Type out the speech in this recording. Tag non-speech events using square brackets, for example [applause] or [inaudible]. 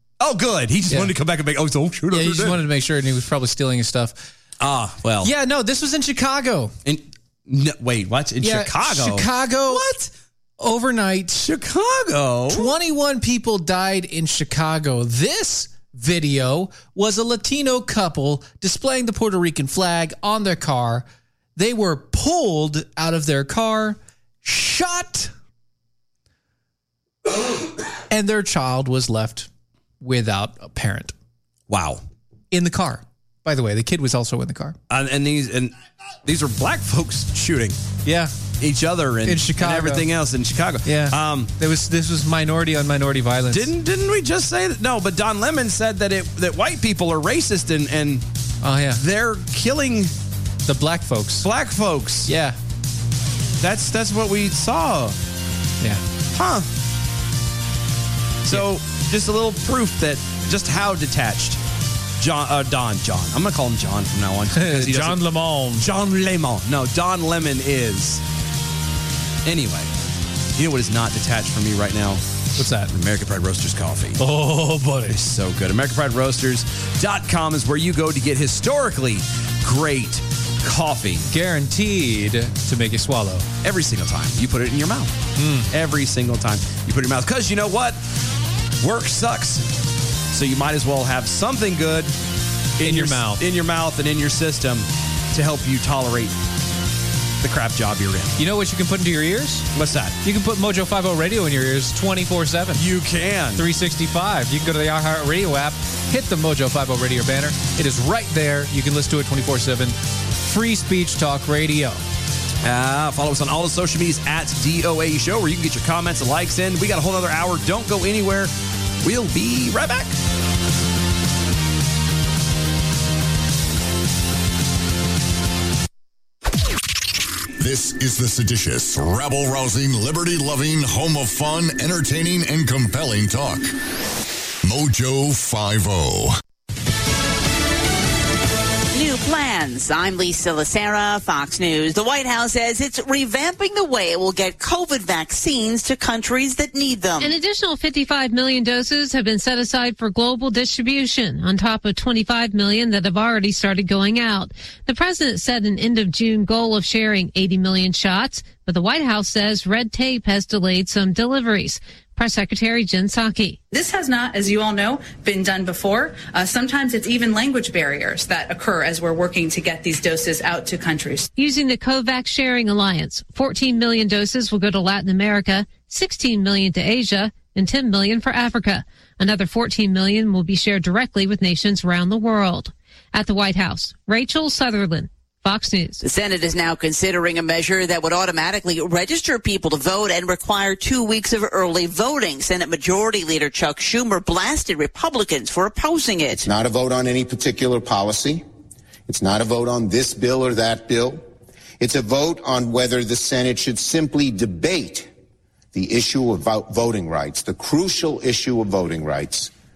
Oh, good. He just Yeah. wanted to come back and make. Oh, so shoot. Yeah, I you did just it. wanted to make sure, and he was probably stealing his stuff. ah, well. Yeah, no, this was in Chicago. And, no, wait, what? In Yeah, Chicago. Chicago. What? Overnight, Chicago. 21 people died in Chicago. This video was a Latino couple displaying the Puerto Rican flag on their car. They were pulled out of their car, shot, and their child was left without a parent Wow. in the car. By the way, the kid was also in the car. And, and these and these are black folks shooting. Yeah. each other and, In Chicago. and everything else in Chicago. Yeah. Um, there was this was minority on minority violence. didn't didn't we just say that? No, but Don Lemon said that it that white people are racist and and Oh, yeah. They're killing The black folks. black folks. Yeah. That's that's what we saw. Yeah. Huh. So just a little proof that just how detached John uh, Don John. I'm gonna call him John from [laughs] now on. because he [laughs] John doesn't- Lamont. John Lemon. No, Don Lemon is. Anyway, you know what is not detached from me right now? What's that? American Pride Roasters coffee. Oh, buddy. It's so good. AmericanPrideRoasters.com is where you go to get historically great coffee Guaranteed to make you swallow. every single time you put it in your mouth. Hmm. Every single time you put it in your mouth. Because you know what? Work sucks. So you might as well have something good in, your mouth. In your mouth and in your system to help you tolerate the crap job you're in. You know what you can put into your ears? What's that? You can put Mojo 50 radio in your ears 24 7. You can. 365. You can go to the iHeart Radio app, hit the Mojo 50 radio banner. It is right there. You can listen to it 24 7. Free speech talk radio. Uh, follow us on all the social medias at DOA Show, where you can get your comments and likes in. We got a whole other hour. Don't go anywhere. We'll be right back. This is the seditious, rabble rousing, liberty loving, home of fun, entertaining, and compelling talk. Oh Mojo 50. New plans. I'm Lisa Lacera, Fox News. The White House says it's revamping the way it will get COVID vaccines to countries that need them. An additional 55 million doses have been set aside for global distribution, on top of 25 million that have already started going out. The president set an end of June goal of sharing 80 million shots, but the White House says red tape has delayed some deliveries. Press Secretary Jen Psaki. This has not, as you all know, been done before. Uh, sometimes it's even language barriers that occur as we're working to get these doses out to countries. Using the COVAX sharing alliance, 14 million doses will go to Latin America, 16 million to Asia, and 10 million for Africa. Another 14 million will be shared directly with nations around the world. At the White House, Rachel Sutherland, Fox News. The Senate is now considering a measure that would automatically register people to vote and require two weeks of early voting. Senate Majority Leader Chuck Schumer blasted Republicans for opposing it. not a vote on any particular policy. It's not a vote on this bill or that bill. It's a vote on whether the Senate should simply debate the issue of vo- voting rights, the crucial issue of voting rights